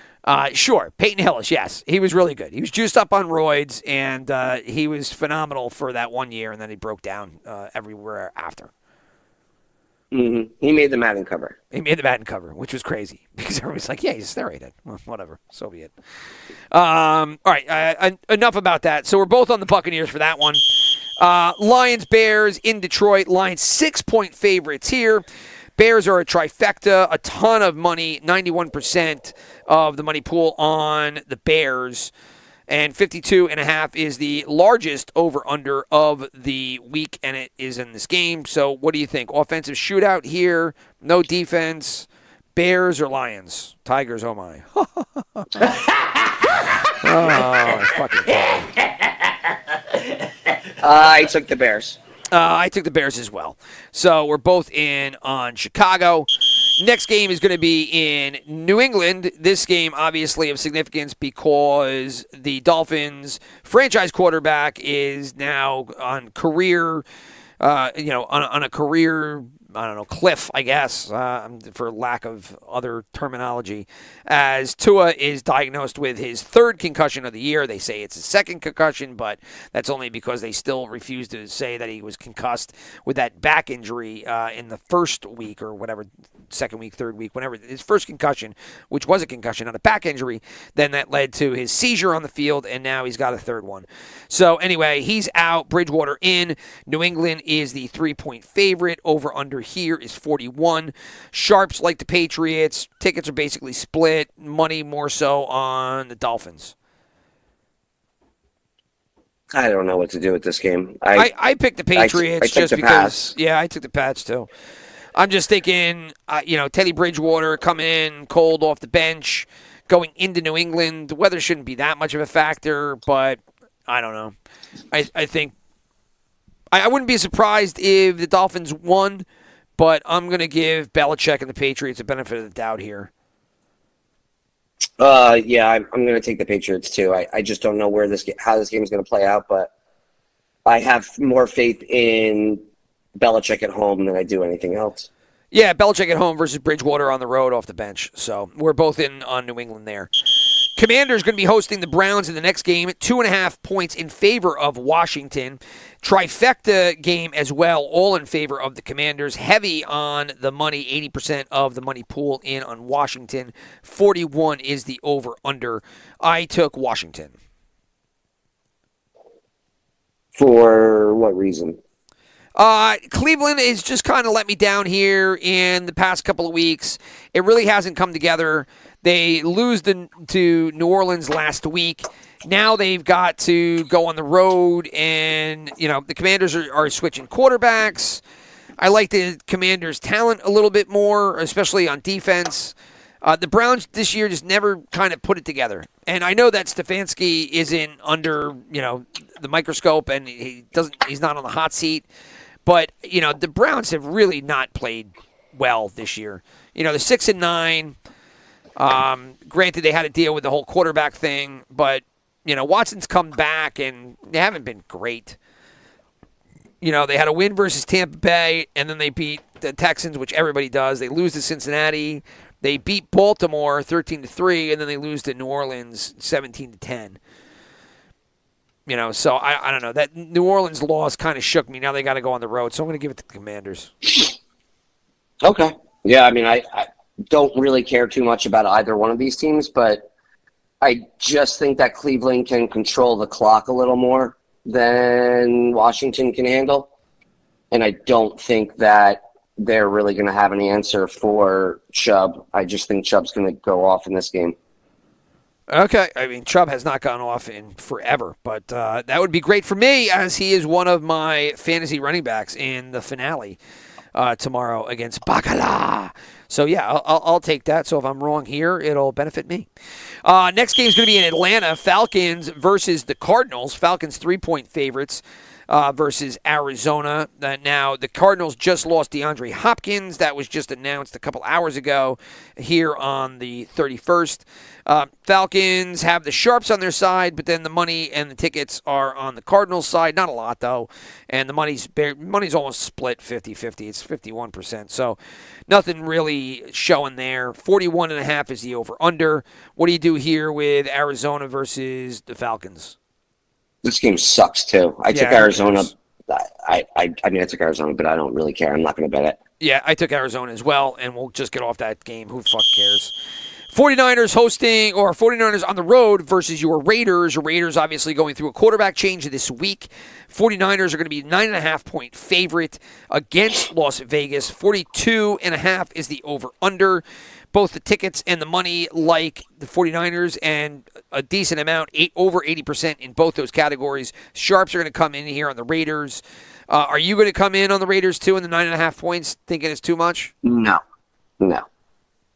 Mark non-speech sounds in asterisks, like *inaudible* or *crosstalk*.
Uh, sure, Peyton Hillis. Yes, he was really good. He was juiced up on roids, and uh, he was phenomenal for that one year, and then he broke down uh, everywhere after. Hmm He made the Madden cover. He made the Madden cover, which was crazy *laughs* because everybody's like, "Yeah, he's steroided." Well, whatever, so be it. Um, all right, uh, enough about that. So we're both on the Buccaneers for that one. Uh, Lions, Bears in Detroit. Lions six point favorites here. Bears are a trifecta, a ton of money, 91% of the money pool on the Bears. And 52 and a half is the largest over under of the week, and it is in this game. So, what do you think? Offensive shootout here, no defense. Bears or Lions? Tigers, oh my. *laughs* oh, fucking *laughs* I took the Bears. Uh, I took the Bears as well. So we're both in on Chicago. Next game is going to be in New England. This game, obviously, of significance because the Dolphins' franchise quarterback is now on career, uh, you know, on, on a career. I don't know, cliff, I guess, uh, for lack of other terminology, as Tua is diagnosed with his third concussion of the year. They say it's his second concussion, but that's only because they still refuse to say that he was concussed with that back injury uh, in the first week or whatever, second week, third week, whenever his first concussion, which was a concussion, not a back injury, then that led to his seizure on the field, and now he's got a third one. So anyway, he's out. Bridgewater in. New England is the three point favorite. Over under here is 41. Sharps like the Patriots. Tickets are basically split. Money more so on the Dolphins. I don't know what to do with this game. I, I, I picked the Patriots I took just the because. Pats. Yeah, I took the Pats too. I'm just thinking, uh, you know, Teddy Bridgewater coming in cold off the bench, going into New England. The weather shouldn't be that much of a factor, but I don't know. I, I think I, I wouldn't be surprised if the Dolphins won, but I'm going to give Belichick and the Patriots a benefit of the doubt here. Uh, yeah, I'm, I'm going to take the Patriots too. I, I just don't know where this how this game is going to play out, but I have more faith in Belichick at home than I do anything else. Yeah, Belichick at home versus Bridgewater on the road off the bench. So we're both in on New England there. Commanders going to be hosting the Browns in the next game. Two and a half points in favor of Washington. Trifecta game as well, all in favor of the Commanders. Heavy on the money, 80% of the money pool in on Washington. 41 is the over under. I took Washington. For what reason? Uh, Cleveland has just kind of let me down here in the past couple of weeks. It really hasn't come together. They lose the, to New Orleans last week. Now they've got to go on the road, and you know the Commanders are, are switching quarterbacks. I like the Commanders' talent a little bit more, especially on defense. Uh, the Browns this year just never kind of put it together, and I know that Stefanski isn't under you know the microscope, and he doesn't. He's not on the hot seat, but you know the Browns have really not played well this year. You know the six and nine. Um, granted, they had to deal with the whole quarterback thing, but you know Watson's come back, and they haven't been great. You know they had a win versus Tampa Bay, and then they beat the Texans, which everybody does. They lose to Cincinnati. They beat Baltimore 13 to 3 and then they lose to New Orleans 17 to 10. You know, so I, I don't know. That New Orleans loss kind of shook me. Now they got to go on the road, so I'm going to give it to the Commanders. Okay. Yeah, I mean, I, I don't really care too much about either one of these teams, but I just think that Cleveland can control the clock a little more than Washington can handle. And I don't think that they're really going to have an answer for Chubb. I just think Chubb's going to go off in this game. Okay, I mean Chubb has not gone off in forever, but uh, that would be great for me as he is one of my fantasy running backs in the finale uh, tomorrow against Bacala. So yeah, I'll, I'll, take that. So if I'm wrong here, it'll benefit me. Uh, next game is going to be in Atlanta: Falcons versus the Cardinals. Falcons three point favorites uh, versus Arizona. Uh, now, the Cardinals just lost DeAndre Hopkins. That was just announced a couple hours ago here on the 31st. Uh, Falcons have the sharps on their side, but then the money and the tickets are on the Cardinals side. Not a lot, though. And the money's money's almost split 50 50. It's 51%. So nothing really showing there. 41.5 is the over under. What do you do here with Arizona versus the Falcons? This game sucks too. I yeah, took Arizona. I, I I mean I took Arizona, but I don't really care. I'm not going to bet it. Yeah, I took Arizona as well, and we'll just get off that game. Who fuck cares? 49ers hosting or 49ers on the road versus your Raiders. Raiders obviously going through a quarterback change this week. 49ers are going to be nine and a half point favorite against Las Vegas. 42 and a half is the over under both the tickets and the money like the 49ers and a decent amount, eight over 80% in both those categories. Sharps are going to come in here on the Raiders. Uh, are you going to come in on the Raiders too in the nine and a half points, thinking it's too much? No, no.